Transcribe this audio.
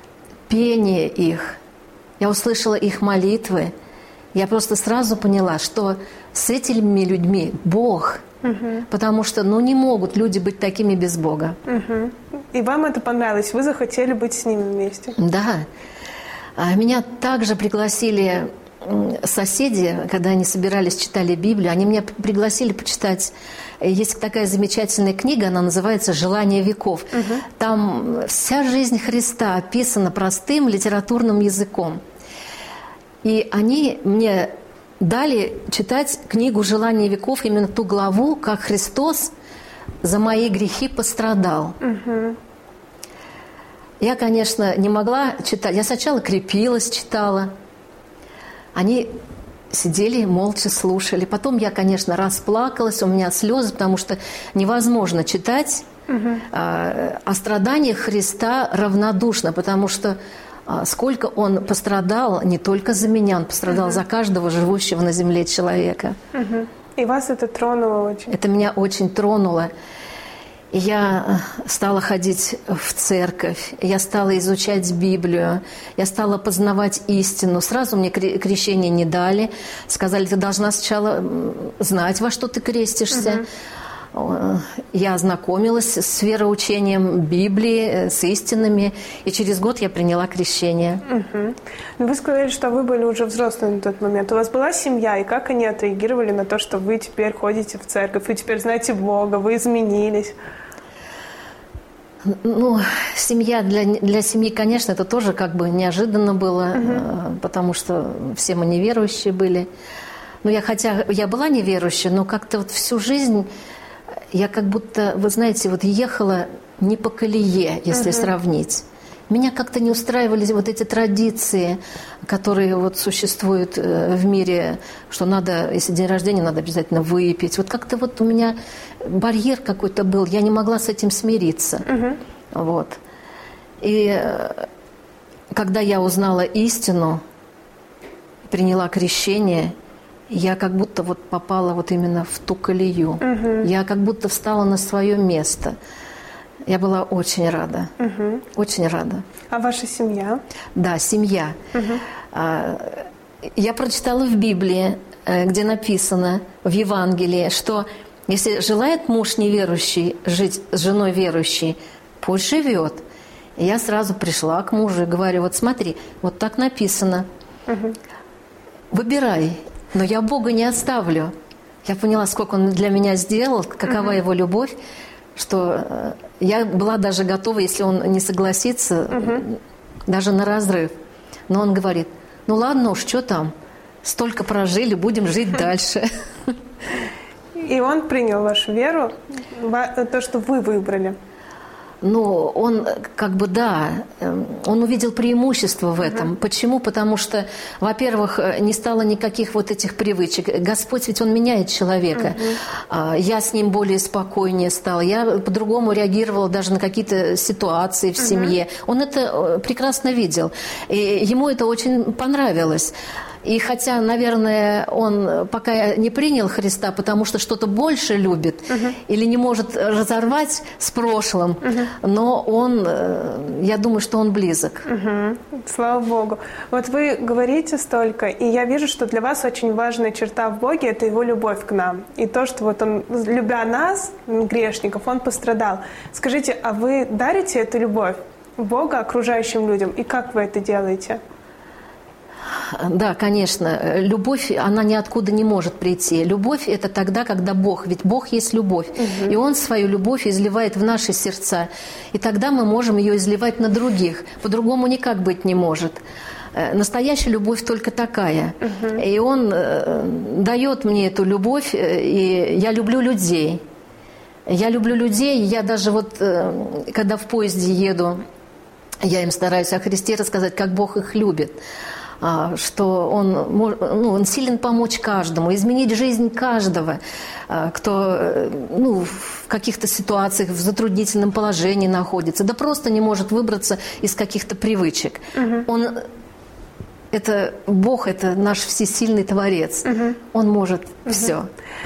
пение их, я услышала их молитвы, я просто сразу поняла, что с этими людьми Бог, угу. потому что ну, не могут люди быть такими без Бога. Угу. И вам это понравилось? Вы захотели быть с ними вместе? Да. А меня также пригласили соседи, когда они собирались, читали Библию, они меня пригласили почитать. Есть такая замечательная книга, она называется «Желание веков». Угу. Там вся жизнь Христа описана простым литературным языком. И они мне дали читать книгу «Желание веков», именно ту главу, как Христос за мои грехи пострадал. Угу. Я, конечно, не могла читать. Я сначала крепилась, читала – они сидели, молча слушали. Потом я, конечно, расплакалась, у меня слезы, потому что невозможно читать угу. о, о страданиях Христа равнодушно, потому что а, сколько он пострадал не только за меня, он пострадал угу. за каждого живущего на земле человека. Угу. И вас это тронуло очень? Это меня очень тронуло. Я стала ходить в церковь, я стала изучать Библию, я стала познавать истину. Сразу мне крещение не дали. Сказали, ты должна сначала знать, во что ты крестишься. Угу. Я ознакомилась с вероучением Библии, э, с истинами, и через год я приняла крещение. Угу. Вы сказали, что вы были уже взрослые на тот момент. У вас была семья, и как они отреагировали на то, что вы теперь ходите в церковь, вы теперь знаете Бога, вы изменились? Ну, семья для, для семьи, конечно, это тоже как бы неожиданно было, угу. потому что все мы неверующие были. Но я хотя я была неверующей, но как-то вот всю жизнь я как будто, вы знаете, вот ехала не по колее, если угу. сравнить. Меня как-то не устраивали вот эти традиции, которые вот существуют э, в мире, что надо, если день рождения, надо обязательно выпить. Вот как-то вот у меня барьер какой-то был, я не могла с этим смириться. Угу. Вот. И э, когда я узнала истину, приняла крещение, я как будто вот попала вот именно в ту колею. Угу. Я как будто встала на свое место. Я была очень рада. Угу. Очень рада. А ваша семья? Да, семья. Угу. Я прочитала в Библии, э, где написано в Евангелии, что если желает муж неверующий жить с женой верующей, пусть живет. И я сразу пришла к мужу и говорю, вот смотри, вот так написано. Угу. Выбирай, но я Бога не оставлю. Я поняла, сколько Он для меня сделал, какова угу. Его любовь, что э, я была даже готова, если Он не согласится, угу. даже на разрыв. Но Он говорит, ну ладно уж, что там, столько прожили, будем жить дальше. И Он принял вашу веру, то, что вы выбрали. Ну, он как бы, да, эм, он увидел преимущество в этом. Uh-huh. Почему? Потому что, во-первых, э, не стало никаких вот этих привычек. Господь ведь он меняет человека. Uh-huh. Я с ним более спокойнее стала. Я по-другому реагировала даже на какие-то ситуации в uh-huh. семье. Он это э, прекрасно видел. И ему это очень понравилось. И хотя, наверное, он пока не принял Христа, потому что что-то больше любит угу. или не может разорвать с прошлым, угу. но он, э, я думаю, что он близок. Угу. Слава Богу. Вот вы говорите столько, и я вижу, что для вас очень важная черта в Боге – это его любовь к нам. И то, что вот он, любя нас, грешников, он пострадал. Скажите, а вы дарите эту любовь Бога окружающим людям? И как вы это делаете? Да, конечно. Любовь, она ниоткуда не может прийти. Любовь – это тогда, когда Бог, ведь Бог есть любовь. Угу. И Он свою любовь изливает в наши сердца. И тогда мы можем ее изливать на других. По-другому никак быть не может. Э, настоящая любовь только такая. Угу. И Он э, дает мне эту любовь, э, и я люблю людей. Я люблю людей, я даже вот, когда в поезде еду, я им стараюсь о Христе рассказать, как Бог их любит. А, что он, ну, он силен помочь каждому, изменить жизнь каждого, а, кто э, ну, в каких-то ситуациях в затруднительном положении находится, да просто не может выбраться из каких-то привычек. Угу. Он это Бог, это наш всесильный Творец. Угу. Он может угу. все.